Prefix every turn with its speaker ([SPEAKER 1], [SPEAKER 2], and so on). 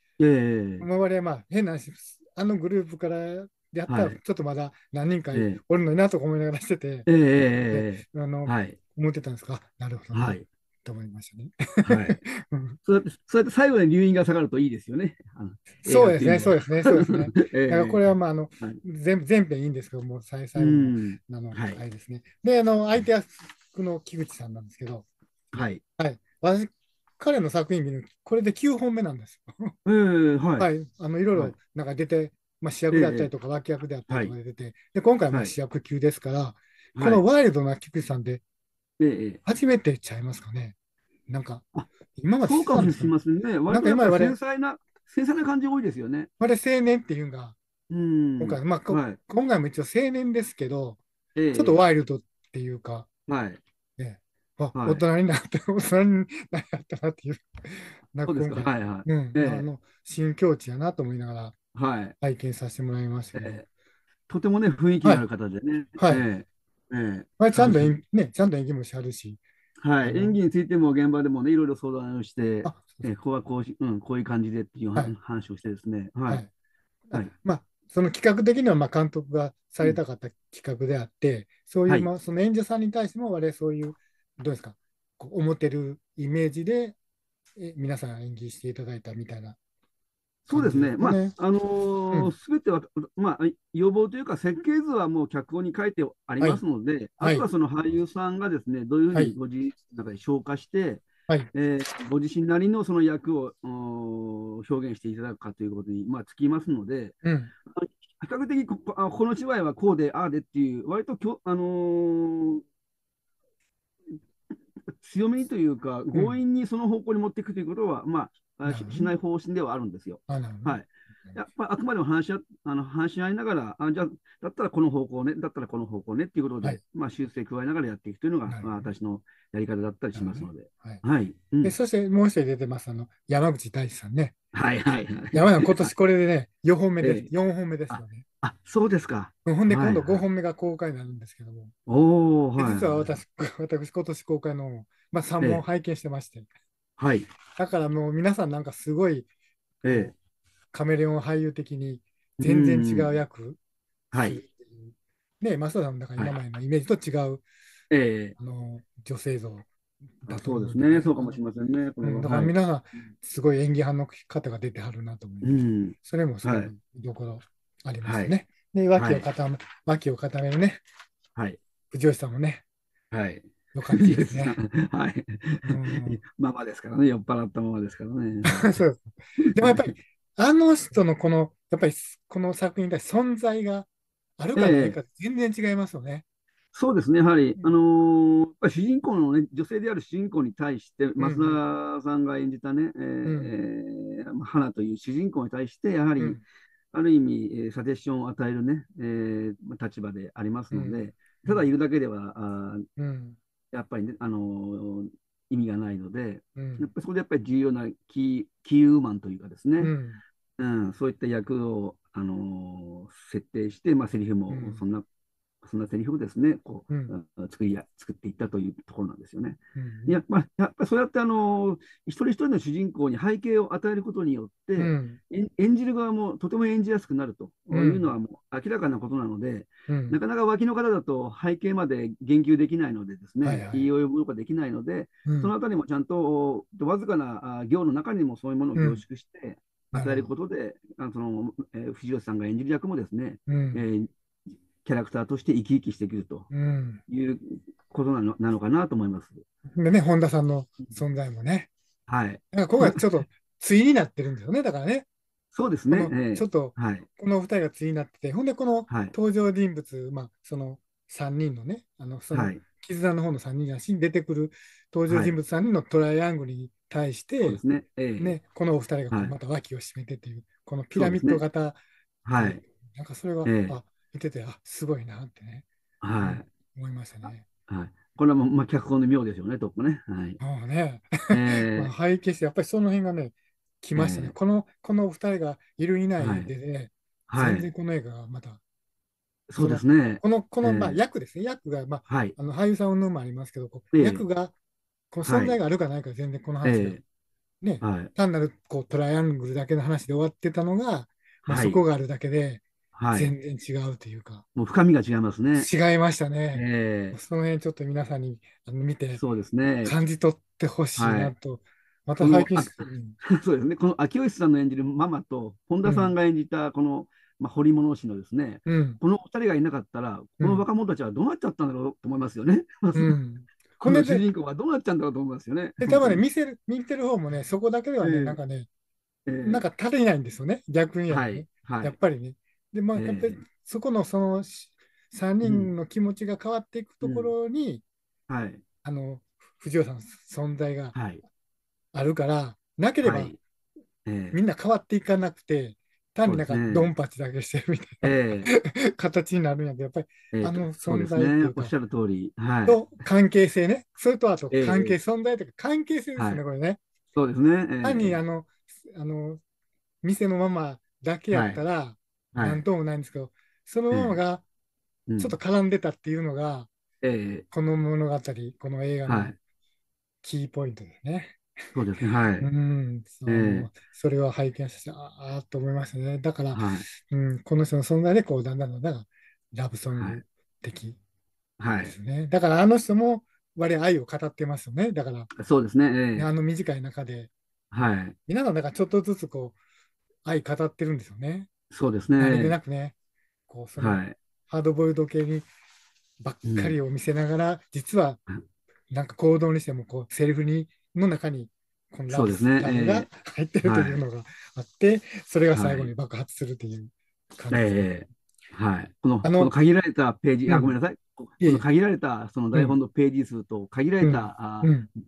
[SPEAKER 1] ええ
[SPEAKER 2] もう我々はまあ変な話、あのグループからやったら、
[SPEAKER 1] はい
[SPEAKER 2] ちょっとまだ何人か
[SPEAKER 1] ええ
[SPEAKER 2] おるのになとか思いながらしてて、
[SPEAKER 1] ええええ
[SPEAKER 2] あの、
[SPEAKER 1] はい。
[SPEAKER 2] 思ってたんですか、あなるほどな、
[SPEAKER 1] はい。
[SPEAKER 2] と思いましたね。
[SPEAKER 1] はい。
[SPEAKER 2] うん
[SPEAKER 1] そうやって、そうやって最後に留飲が下がるといいですよね。
[SPEAKER 2] そうですね、そうですね、そうですね。だからこれはまああの、
[SPEAKER 1] はい
[SPEAKER 2] 全部全編いいんですけども、最
[SPEAKER 1] う
[SPEAKER 2] 最後のの、
[SPEAKER 1] はい
[SPEAKER 2] あれですね。で、あの、相手役の木口さんなんですけど、
[SPEAKER 1] はい。
[SPEAKER 2] はい。私、彼の作品見るこれで9本目なんですよ。
[SPEAKER 1] ええはい。
[SPEAKER 2] はい。あの、いろいろ、なんか出て、まあ、主役だったりとか、脇役であったりとかで出て、で、今回はま
[SPEAKER 1] はい
[SPEAKER 2] あ主役級ですから、
[SPEAKER 1] はい
[SPEAKER 2] このワイルドな菊池さんで初めてちゃいますかね？なんか
[SPEAKER 1] あ、
[SPEAKER 2] 今まで
[SPEAKER 1] そうかもしれませんね。割とやっぱ
[SPEAKER 2] 今
[SPEAKER 1] 繊細な、繊細な感じ多いですよね。
[SPEAKER 2] あれ青年っていうのが、
[SPEAKER 1] うん。
[SPEAKER 2] 今回、まあ。今回も一応青年ですけど、
[SPEAKER 1] ええ
[SPEAKER 2] ちょっとワイルドっていうか、
[SPEAKER 1] はい。
[SPEAKER 2] あ、
[SPEAKER 1] はい
[SPEAKER 2] 大人になって、大人になったなっていう、なん
[SPEAKER 1] か。
[SPEAKER 2] か今回、新境地やなと思いながら
[SPEAKER 1] はい。
[SPEAKER 2] 拝見させてもらいましたけど、
[SPEAKER 1] ええとてもね、雰囲気のある方でね。
[SPEAKER 2] はい
[SPEAKER 1] ええええ
[SPEAKER 2] まあ、ちゃんと演、ね、ちゃんと演技もしはるし、
[SPEAKER 1] はい。演技についても現場でもね、いろいろ相談をして、
[SPEAKER 2] あ、
[SPEAKER 1] ええここはこうし、うん、こういう感じでっていう
[SPEAKER 2] はい
[SPEAKER 1] 話をしてですね。
[SPEAKER 2] は
[SPEAKER 1] はいい。はい
[SPEAKER 2] まあ、その企画的にはまあ監督がされたかった企画であって、そういう、
[SPEAKER 1] はい
[SPEAKER 2] まあ、その演者さんに対しても、我々そういう、どうですか、こう思ってるイメージでえ皆さん演技していただいたみたいな。
[SPEAKER 1] そうですね。まあ、
[SPEAKER 2] ね
[SPEAKER 1] あのすべては、まあ、要望というか、設計図はもう脚本に書いてありますので、
[SPEAKER 2] はい
[SPEAKER 1] あとはその俳優さんがですね、どういうふう
[SPEAKER 2] はい
[SPEAKER 1] にご自身の中で消化して、
[SPEAKER 2] はい。
[SPEAKER 1] えーご自身なりのその役を表現していただくかということに、まあ、つきますので、
[SPEAKER 2] うん。
[SPEAKER 1] 比較的ここあこの芝居はこうで、ああでっていう、割ときょ、あのー強めにというか、強引にその方向に持っていくということは、まあ、あし
[SPEAKER 2] な
[SPEAKER 1] い方針ではあるんですよ。はい。やっぱあくまでも話し合あの話し合いながら、あじゃあ、だったらこの方向ね、だったらこの方向ねっていうことで、
[SPEAKER 2] はい
[SPEAKER 1] まあ、修正加えながらやっていくというのが、まあ、私のやり方だったりしますので。
[SPEAKER 2] はい。
[SPEAKER 1] はい。うん
[SPEAKER 2] で、そしてもう一人出てます、あの、山口大地さんね。
[SPEAKER 1] はいはいはい。
[SPEAKER 2] 山田今年これでね、4本目です。
[SPEAKER 1] え
[SPEAKER 2] 4本目ですよね。
[SPEAKER 1] あ、そうですか。
[SPEAKER 2] うんほんで、今度
[SPEAKER 1] はいはい
[SPEAKER 2] 5本目が公開になるんですけども、
[SPEAKER 1] おお、
[SPEAKER 2] で
[SPEAKER 1] はい。
[SPEAKER 2] 実は私、私、今年公開の、まあ、3
[SPEAKER 1] ええ
[SPEAKER 2] 本拝見してまして、
[SPEAKER 1] はい。
[SPEAKER 2] だからもう皆さんなんかすごい
[SPEAKER 1] ええ。
[SPEAKER 2] カメレオン俳優的に全然違う役
[SPEAKER 1] はい。
[SPEAKER 2] ね、増田さんもだから今までのイメージと違う、
[SPEAKER 1] ええ。
[SPEAKER 2] あの女性像だと
[SPEAKER 1] そう
[SPEAKER 2] 思
[SPEAKER 1] ですね。そうかもしれませんね。
[SPEAKER 2] うんだから
[SPEAKER 1] はい
[SPEAKER 2] 皆さん、すごい演技派の方が出てはるなと思います。
[SPEAKER 1] うん。
[SPEAKER 2] それもすごい
[SPEAKER 1] はい
[SPEAKER 2] 見どころありますよね。で、脇を固め、脇を固めるね、
[SPEAKER 1] はい。
[SPEAKER 2] 藤吉さんもね、
[SPEAKER 1] はい。
[SPEAKER 2] よかったですね。
[SPEAKER 1] はい。
[SPEAKER 2] うん
[SPEAKER 1] ままですからね。酔っ払ったままですからね。
[SPEAKER 2] そうです。でもやっぱり、あの人のこの、やっぱりこの作品に対して存在があるかないか、全然違いますよね。
[SPEAKER 1] そうですね、やはり、
[SPEAKER 2] うん
[SPEAKER 1] あのー主人公のね、女性である主人公に対して、増田さんが演じたね、えーまあ花という主人公に対して、やはり、
[SPEAKER 2] うん
[SPEAKER 1] ある意味、えーサジェッションを与えるね、えーまあ立場でありますので、ただいるだけでは、あー
[SPEAKER 2] うん。
[SPEAKER 1] やっぱりね、あのー意味がないので、
[SPEAKER 2] うん。
[SPEAKER 1] やっぱりそこでやっぱり重要なキーキーウーマンというかですね、
[SPEAKER 2] うん。
[SPEAKER 1] うん、そういった役を、あのー設定して、まあ、セリフも
[SPEAKER 2] うん。
[SPEAKER 1] そんな、そんなセリフをですね、こう、
[SPEAKER 2] うん。
[SPEAKER 1] あ作りや、作っていったというところなんですよね。
[SPEAKER 2] うん
[SPEAKER 1] いや、まあ、やっぱりそうやって、あのー一人一人の主人公に背景を与えることによって、
[SPEAKER 2] うん。
[SPEAKER 1] 演演じる側もとても演じやすくなるというのはもう明らかなことなので、
[SPEAKER 2] うん。
[SPEAKER 1] なかなか脇の方だと背景まで言及できないのでですね、
[SPEAKER 2] はいはい。
[SPEAKER 1] 言い及ぶことができないので、
[SPEAKER 2] うん。
[SPEAKER 1] そのあたりもちゃんとわずかなあ行の中にもそういうものを凝縮して
[SPEAKER 2] うん。
[SPEAKER 1] 与えることで、あのそのえー藤吉さんが演じる役もですね、
[SPEAKER 2] うん。
[SPEAKER 1] えーキャラクターとして生き生きしてくると
[SPEAKER 2] うん。
[SPEAKER 1] いうことなのなのかなと思います。
[SPEAKER 2] でね、本田さんの存在もね。
[SPEAKER 1] はい。
[SPEAKER 2] なんかここがちょっと対になってるんですよね。だからね。
[SPEAKER 1] そうです。ねえー
[SPEAKER 2] ちょっと、
[SPEAKER 1] はい。
[SPEAKER 2] このお二人が対になってて、ほんで、この
[SPEAKER 1] はい。
[SPEAKER 2] 登場人物、まあ、その3人のね、あの、その
[SPEAKER 1] はい。
[SPEAKER 2] 絆の方の3人やし、出てくる登場人物3人のトライアングルに対して、
[SPEAKER 1] そうですね。えー
[SPEAKER 2] ね、このお二人がまた脇を締めてっていう、このピラミッド型、
[SPEAKER 1] はい。
[SPEAKER 2] なんかそれが、
[SPEAKER 1] ええ
[SPEAKER 2] あ、見てて、あ、すごいなってね、
[SPEAKER 1] はい。
[SPEAKER 2] 思いましたね。
[SPEAKER 1] はい。これはもう、まあ、脚本の妙ですよね、とこね。はい。
[SPEAKER 2] ああね、
[SPEAKER 1] え
[SPEAKER 2] まあ、背景して、やっぱりその辺がね、来ましたね。
[SPEAKER 1] ええ
[SPEAKER 2] この、このお二人がいるいないでね、
[SPEAKER 1] ー、はい。
[SPEAKER 2] 全然この映画がまた、
[SPEAKER 1] そうですね。
[SPEAKER 2] この、この、まあ、
[SPEAKER 1] ええ
[SPEAKER 2] 役ですね、役が、まあ、
[SPEAKER 1] はい。
[SPEAKER 2] あの俳優さんのもありますけど、役が、この存在があるかないか全然この話ね。単なるこうトライアングルだけの話で終わってたのが、まあ、
[SPEAKER 1] はい
[SPEAKER 2] そこがあるだけで
[SPEAKER 1] はい。
[SPEAKER 2] 全然違うというか、
[SPEAKER 1] もう深みが違いますね。
[SPEAKER 2] 違いましたね。
[SPEAKER 1] え
[SPEAKER 2] その辺ちょっと皆さんに見
[SPEAKER 1] え
[SPEAKER 2] て
[SPEAKER 1] そうですね。
[SPEAKER 2] 感じ取ってほしいなと、また
[SPEAKER 1] この
[SPEAKER 2] 最近
[SPEAKER 1] そうですね。この秋吉さんの演じるママと、本田さんが演じたこの、まあ、堀物氏のですね、
[SPEAKER 2] うん、
[SPEAKER 1] このお二人がいなかったら、この若者たちはどうなっちゃったんだろうと思いますよね。
[SPEAKER 2] うん。
[SPEAKER 1] この主人公はどうなっちゃうんだろうと思いますよね。
[SPEAKER 2] で、多分ね、見せる、見てる方もね、そこだけではね、
[SPEAKER 1] ええ
[SPEAKER 2] なんかね、
[SPEAKER 1] ええ
[SPEAKER 2] なんか足りないんですよね、逆にやね、
[SPEAKER 1] はい。はい。
[SPEAKER 2] やっぱりね。で、まあ、
[SPEAKER 1] ええ
[SPEAKER 2] やっぱりそこのその3人の気持ちが変わっていくところに、
[SPEAKER 1] はい。
[SPEAKER 2] あの、藤尾さんの存在が
[SPEAKER 1] はい。
[SPEAKER 2] あるから、なければ
[SPEAKER 1] はいええ
[SPEAKER 2] みんな変わっていかなくて、単になんかドンパチだけしてるみたい
[SPEAKER 1] ええ
[SPEAKER 2] な 形になるんやけど、やっぱり
[SPEAKER 1] ええ
[SPEAKER 2] あの存在っていう。か
[SPEAKER 1] ねおっしゃる通り。はい。
[SPEAKER 2] と関係性ね、それとあと
[SPEAKER 1] ええ
[SPEAKER 2] 関係、存在というか関係性ですね、
[SPEAKER 1] はい
[SPEAKER 2] これね。
[SPEAKER 1] そうですね。ええ
[SPEAKER 2] 単にあの、あの、店のママだけやったら、
[SPEAKER 1] はい
[SPEAKER 2] なんともないんですけど、そのママが
[SPEAKER 1] うん
[SPEAKER 2] ちょっと絡んでたっていうのが、
[SPEAKER 1] え
[SPEAKER 2] この物語、この映画の
[SPEAKER 1] はい
[SPEAKER 2] キーポイントですね。
[SPEAKER 1] えそうですね。はい。
[SPEAKER 2] うん、そう
[SPEAKER 1] ええ
[SPEAKER 2] それは拝見して、ああーと思いましたね。だから、
[SPEAKER 1] はい。
[SPEAKER 2] うん、この人の存在で、こう、だんだんだんだんラブソング的
[SPEAKER 1] はい。
[SPEAKER 2] ですね。だから、あの人も割合愛を語ってますよね。だから、
[SPEAKER 1] そうですね。ええ
[SPEAKER 2] あの短い中で、
[SPEAKER 1] はい。
[SPEAKER 2] 皆さん、だからちょっとずつこう、愛語ってるんですよね。
[SPEAKER 1] そうです
[SPEAKER 2] 何気な
[SPEAKER 1] ね。
[SPEAKER 2] くね、こう、その、
[SPEAKER 1] はい。
[SPEAKER 2] ハードボイルド系にばっかりを見せながら、実は、なんか行動にしても、こう、セリフに、の中に、このラブ
[SPEAKER 1] そうですね
[SPEAKER 2] ラブが
[SPEAKER 1] え
[SPEAKER 2] 入ってるというのがあって、それが最後に爆発するという感じですね。
[SPEAKER 1] ええはい。この、
[SPEAKER 2] あの
[SPEAKER 1] この限られたページ、あ、
[SPEAKER 2] うん
[SPEAKER 1] ごめんなさい。こ
[SPEAKER 2] いえいえ
[SPEAKER 1] この限られたその台本のページ数と限られた、あ
[SPEAKER 2] うん、